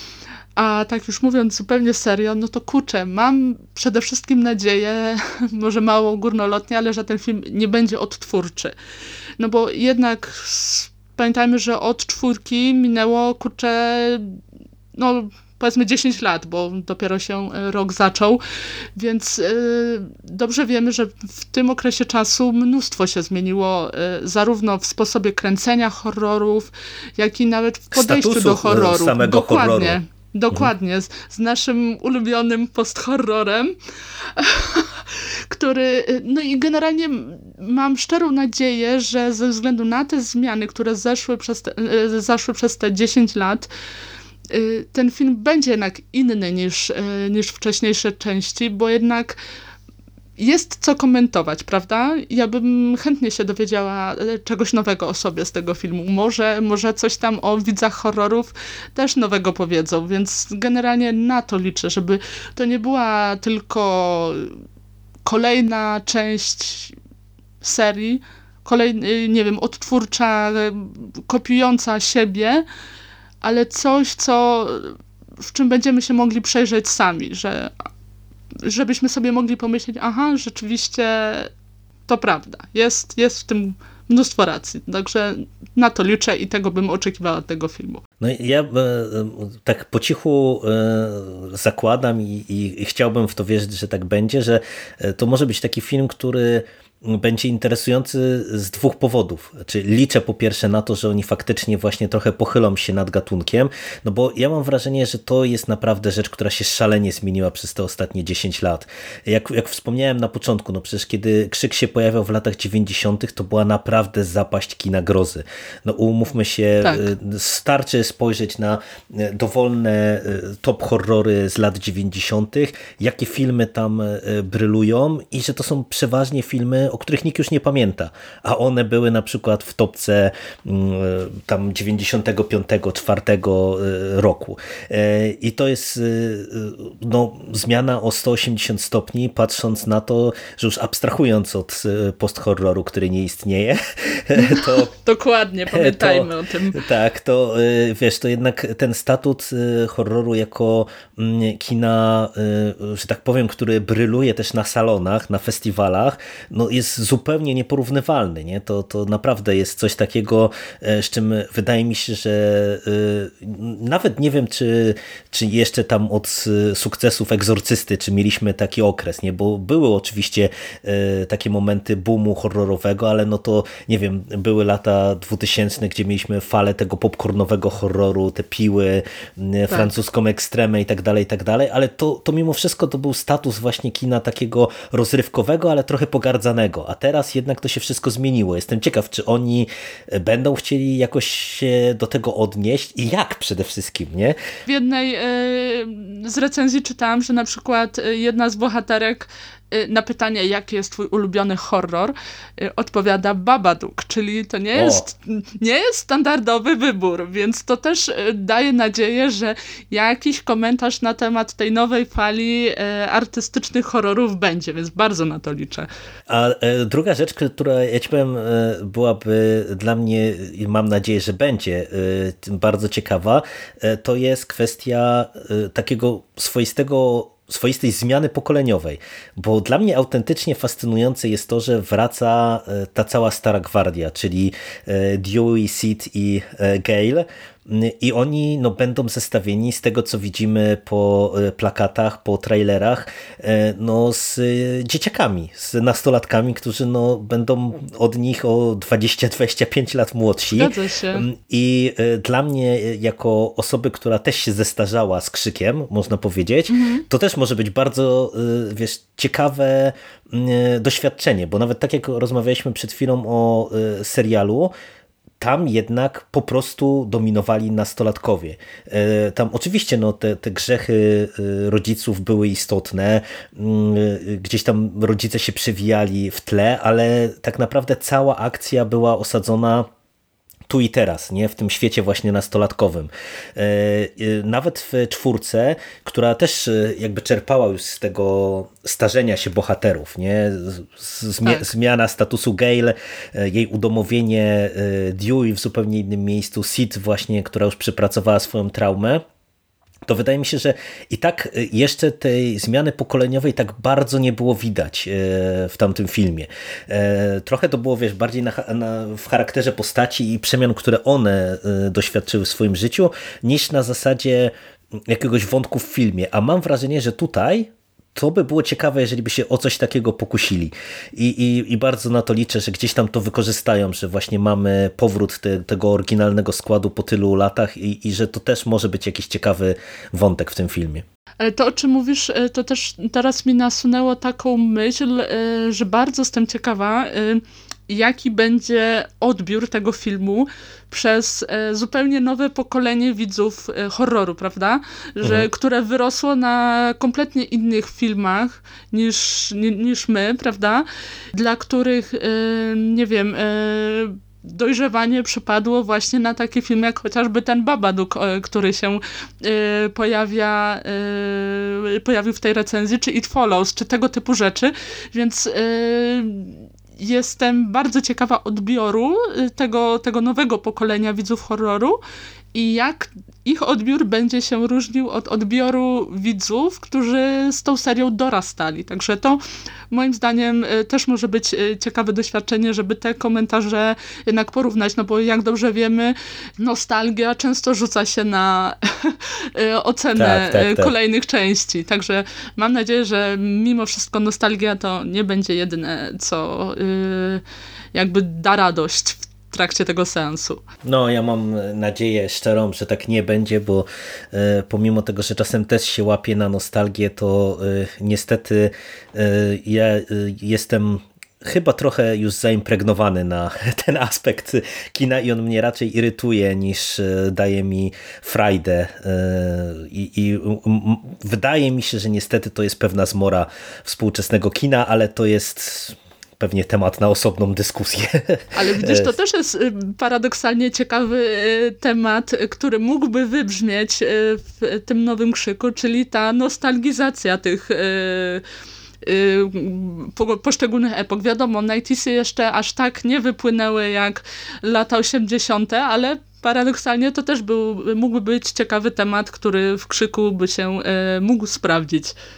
A tak już mówiąc zupełnie serio, no to kurczę, mam przede wszystkim nadzieję, może mało górnolotnie, ale że ten film nie będzie odtwórczy. No bo jednak pamiętajmy, że od czwórki minęło kurczę, no powiedzmy 10 lat, bo dopiero się e, rok zaczął, więc yy, dobrze wiemy, że w tym okresie czasu mnóstwo się zmieniło, yy, zarówno w sposobie kręcenia horrorów, jak i nawet w podejściu do horroru. samego Dokładnie. horroru. Dokładnie, z, z naszym ulubionym post-horrorem, który, no i generalnie mam szczerą nadzieję, że ze względu na te zmiany, które zeszły przez te, e, zaszły przez te 10 lat, e, ten film będzie jednak inny niż, e, niż wcześniejsze części, bo jednak jest co komentować, prawda? Ja bym chętnie się dowiedziała e, czegoś nowego o sobie z tego filmu. Może, może coś tam o widzach horrorów też nowego powiedzą, więc generalnie na to liczę, żeby to nie była tylko kolejna część serii, kolej, nie wiem, odtwórcza, kopiująca siebie, ale coś, co w czym będziemy się mogli przejrzeć sami, że żebyśmy sobie mogli pomyśleć, aha, rzeczywiście to prawda, jest, jest w tym mnóstwo racji, także na to liczę i tego bym oczekiwała od tego filmu. No ja e, tak po cichu e, zakładam i, i chciałbym w to wierzyć, że tak będzie, że e, to może być taki film, który będzie interesujący z dwóch powodów. Czyli liczę po pierwsze na to, że oni faktycznie właśnie trochę pochylą się nad gatunkiem, no bo ja mam wrażenie, że to jest naprawdę rzecz, która się szalenie zmieniła przez te ostatnie 10 lat. Jak, jak wspomniałem na początku, no przecież kiedy Krzyk się pojawiał w latach 90., to była naprawdę zapaść kina grozy. No umówmy się, tak. Starczy spojrzeć na y, dowolne y, top horrory z lat 90., jakie filmy tam brylują i że to są przeważnie filmy o których nikt już nie pamięta, a one były na przykład w topce mm, tam 95, 4 e, roku. E, I to jest e, no, zmiana o 180 stopni, patrząc na to, że już abstrahując od post-horroru, który nie istnieje, to... Dokładnie, pamiętajmy to, o tym. Tak, to wiesz, to jednak ten statut horroru jako mm, kina, że tak powiem, który bryluje też na salonach, na festiwalach, no jest zupełnie nieporównywalny. Nie? To, to naprawdę jest coś takiego, z czym wydaje mi się, że nawet nie wiem, czy, czy jeszcze tam od sukcesów egzorcysty, czy mieliśmy taki okres, nie? bo były oczywiście takie momenty boomu horrorowego, ale no to nie wiem, były lata 2000, gdzie mieliśmy falę tego popcornowego horroru, te piły, tak. francuską ekstremę i tak dalej, i tak dalej, ale to, to mimo wszystko to był status właśnie kina takiego rozrywkowego, ale trochę pogardzanego, a teraz jednak to się wszystko zmieniło. Jestem ciekaw, czy oni będą chcieli jakoś się do tego odnieść i jak przede wszystkim, nie? W jednej z recenzji czytałam, że na przykład jedna z bohaterek na pytanie, jaki jest twój ulubiony horror, y, odpowiada Babadook, czyli to nie jest, nie jest standardowy wybór, więc to też y, daje nadzieję, że jakiś komentarz na temat tej nowej fali artystycznych horrorów będzie, więc bardzo na to liczę. A e, druga rzecz, która ja ci powiem, e, byłaby dla mnie, mam nadzieję, że będzie e, bardzo ciekawa, to jest kwestia takiego swoistego swoistej zmiany pokoleniowej, bo dla mnie autentycznie fascynujące jest to, że wraca e, ta cała stara gwardia, czyli e, Dewey, Sid i e, Gale, i oni no, będą zestawieni z tego, co widzimy po e, plakatach, po trailerach, e, no, z dzieciakami, z nastolatkami, którzy no, będą od nich o 20-25 lat młodsi. Zgadza się. Mm, I e, dla mnie, jako osoby, która też się zestarzała z krzykiem, można powiedzieć, mhm. to też może być bardzo wiesz, ciekawe mm, doświadczenie, bo nawet tak jak rozmawialiśmy przed chwilą o serialu, tam jednak po prostu dominowali nastolatkowie. E, tam oczywiście no, te, te grzechy e, rodziców były istotne, mm, e, gdzieś tam rodzice się przewijali w tle, ale tak naprawdę cała akcja była osadzona tu i teraz, nie? w tym świecie właśnie nastolatkowym. E, e, nawet w czwórce, która też e, jakby czerpała już z tego starzenia się bohaterów, nie? tak. zmiana statusu Gale, jej udomowienie Dewey w zupełnie innym miejscu, Sid właśnie, która już przepracowała swoją traumę to wydaje mi się, że i tak y, jeszcze tej zmiany pokoleniowej tak bardzo nie było widać y, w tamtym filmie. Y, trochę to było, wiesz, bardziej na, na, w charakterze postaci i przemian, które one doświadczyły w swoim życiu, niż na zasadzie jakiegoś wątku w filmie. A mam wrażenie, że tutaj to by było ciekawe, jeżeli by się o coś takiego pokusili. I, i, i bardzo na to liczę, że gdzieś tam to wykorzystają, że właśnie mamy powrót te, tego oryginalnego składu po tylu latach i, i że to też może być jakiś ciekawy wątek w tym filmie. Ale to, o czym mówisz, e, to też teraz mi nasunęło taką myśl, e, że bardzo jestem ciekawa, e, jaki będzie odbiór tego filmu przez e, zupełnie nowe pokolenie widzów e, horroru, prawda? Że, mhm. Które wyrosło na kompletnie innych filmach niż, niż my, prawda? Dla których, e, nie wiem, dojrzewanie przypadło właśnie na taki film jak chociażby ten Babadook, który się pojawia, pojawił w tej recenzji, czy It Follows, czy tego typu rzeczy, więc jestem bardzo ciekawa odbioru y, tego, tego nowego pokolenia widzów horroru i jak ich odbiór będzie się różnił od odbioru widzów, którzy z tą serią dorastali. Także to moim zdaniem y, też może być y, ciekawe doświadczenie, żeby te komentarze jednak porównać, no bo jak dobrze wiemy, nostalgia często rzuca się na ocenę tak, tak, tak. kolejnych części. Także mam nadzieję, że mimo wszystko nostalgia to nie będzie jedyne, co jakby da radość w trakcie tego seansu. No, ja mam nadzieję szczerą, że tak nie będzie, bo e, pomimo tego, że czasem też się łapie na nostalgię, to e, niestety e, ja jestem chyba trochę już zaimpregnowany na ten aspekt kina i on mnie raczej irytuje niż daje mi frajdę I, i wydaje mi się, że niestety to jest pewna zmora współczesnego kina, ale to jest pewnie temat na osobną dyskusję. Ale widzisz, to też jest y, paradoksalnie ciekawy y, temat, który mógłby wybrzmieć y, w tym nowym krzyku, czyli ta nostalgizacja tych poszczególnych epok. Wiadomo, 90 jeszcze aż tak nie wypłynęły jak lata 80., ale paradoksalnie to też był, mógłby być ciekawy temat, który w krzyku by się mógł sprawdzić.